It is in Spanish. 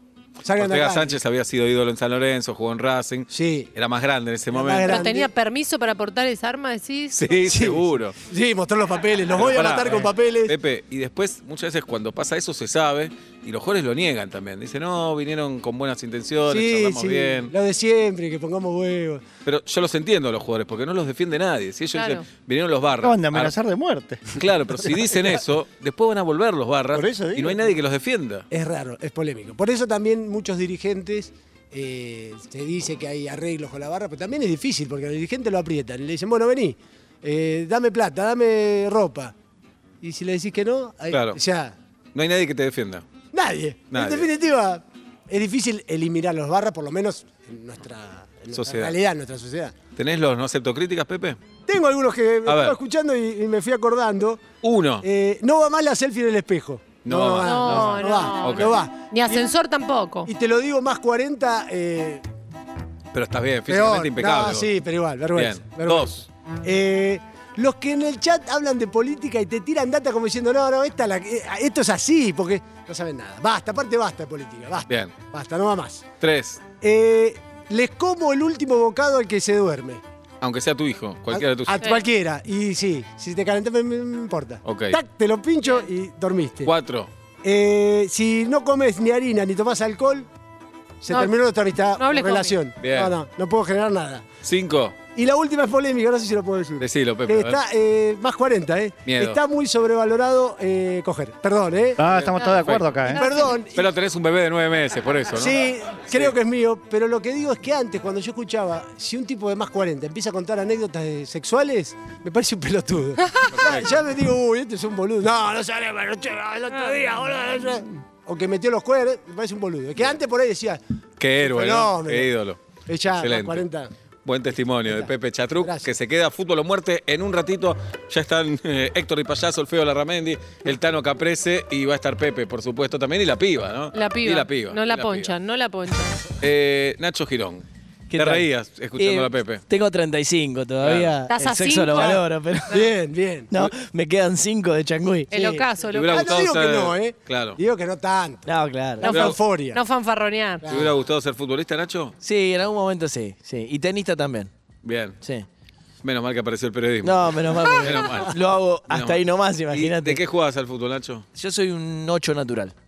Salgan de Ortega acá. Sánchez había sido ídolo en San Lorenzo, jugó en Racing. Sí. Era más grande en ese más momento. grande. ¿Pero tenía permiso para portar esa arma, decís? Sí, seguro. Sí, mostró los papeles, los voy Pero a pará, matar con eh, papeles. Pepe, y después muchas veces cuando pasa eso se sabe y los jugadores lo niegan también. Dicen, no, vinieron con buenas intenciones, Sí, charlamos sí, bien. lo de siempre, que pongamos huevos. Pero yo los entiendo a los jugadores porque no los defiende nadie. Si ellos Claro. dicen, vinieron los barras. Acaban de Ar- amenazar de muerte. Claro, pero si dicen eso, después van a volver los barras Por eso y no digo. hay nadie que los defienda. Es raro, es polémico. Por eso también muchos dirigentes eh, se dice que hay arreglos con la barra, pero también es difícil porque los dirigentes lo aprietan. Le dicen, bueno, vení, eh, dame plata, dame ropa. Y si le decís que no, ahí- Claro. o sea, No hay nadie que te defienda. nadie. Nadie. En definitiva, es difícil eliminar los barras, por lo menos en nuestra, en nuestra Sociedad. realidad, en nuestra sociedad. ¿Tenés los no acepto críticas, Pepe? Tengo algunos que me ver. estaba escuchando y, y me fui acordando. Uno. Eh, no va mal la selfie en el espejo. No va, no, no no. va, Ok. no va. Ni ascensor tampoco. Y te lo digo más 40, eh, Pero estás bien, peor. físicamente impecable. No, sí, pero igual, vergüenza. Bien. vergüenza. Dos. Eh, los que en el chat hablan de política y te tiran data como diciendo, no, no, esta la- eh, esto es así, porque no saben nada. Basta, aparte basta de política, basta. Bien. Basta, no va más. Tres. Eh, les como el último bocado al que se duerme. Aunque sea tu hijo, cualquiera de tus A, a hijos. cualquiera. Y sí, si te calentás, me, me- me importa. Ok. Tac, te lo pincho y dormiste. Cuatro. Eh, si no comes ni harina ni tomas alcohol, se No, terminó nuestra amistad, no hables relación. conmigo. Bien. No, no, no puedo generar nada. Cinco. Y la última es polémica, no sé si lo puedo decir. Decilo, Pepe. Que a ver. está eh, más 40, ¿eh? Miedo. Está muy sobrevalorado eh, coger. Perdón, ¿eh? Ah, estamos todos de acuerdo acá, ¿eh? Perdón. Pero tenés un bebé de nueve meses, por eso, ¿no? Sí, creo que es mío, pero lo que digo es que antes, cuando yo escuchaba, si un tipo de más 40 empieza a contar anécdotas de- sexuales, me parece un pelotudo. ya, ya me digo, uy, este es un boludo. No, no sale, pero che, el otro día, boludo. no sé. O que metió los cuernos, me parece un boludo. Que antes por ahí decía, Qué héroe, ¿no? Fenómeno. Qué ídolo. ella, más Excelente. 40. Buen testimonio de Pepe Chatruc, Gracias. que se queda fútbol o muerte en un ratito. Ya están eh, Héctor y Payaso, el feo Larramendi, el Tano Caprese y va a estar Pepe, por supuesto, también. Y la piba, ¿no? La piba. Y la piba. No y la piba. ponchan, no la ponchan. Eh, Nacho Girón. ¿Qué Te tal? reías escuchando Eh, a Pepe. Tengo 35 todavía. Estás a El sexo lo cinco. valoro, pero. Bien, bien. No, me quedan 5 de changüí. El ocaso, el Te hubiera Ah, ocaso. no gustado digo que ser- no, ¿eh? Claro. Digo que no tanto. No, claro. La hubiera- euforia. No fanfarronear. ¿Te hubiera gustado ser futbolista, Nacho? Sí, en algún momento sí, sí. Y tenista también, Bien. sí. Menos mal que apareció el periodismo. No, menos mal. porque Menos mal. Lo hago Menos hasta ahí mal. nomás, ¿Y imagínate. ¿De qué jugabas al fútbol, Nacho? Yo soy un 8 natural.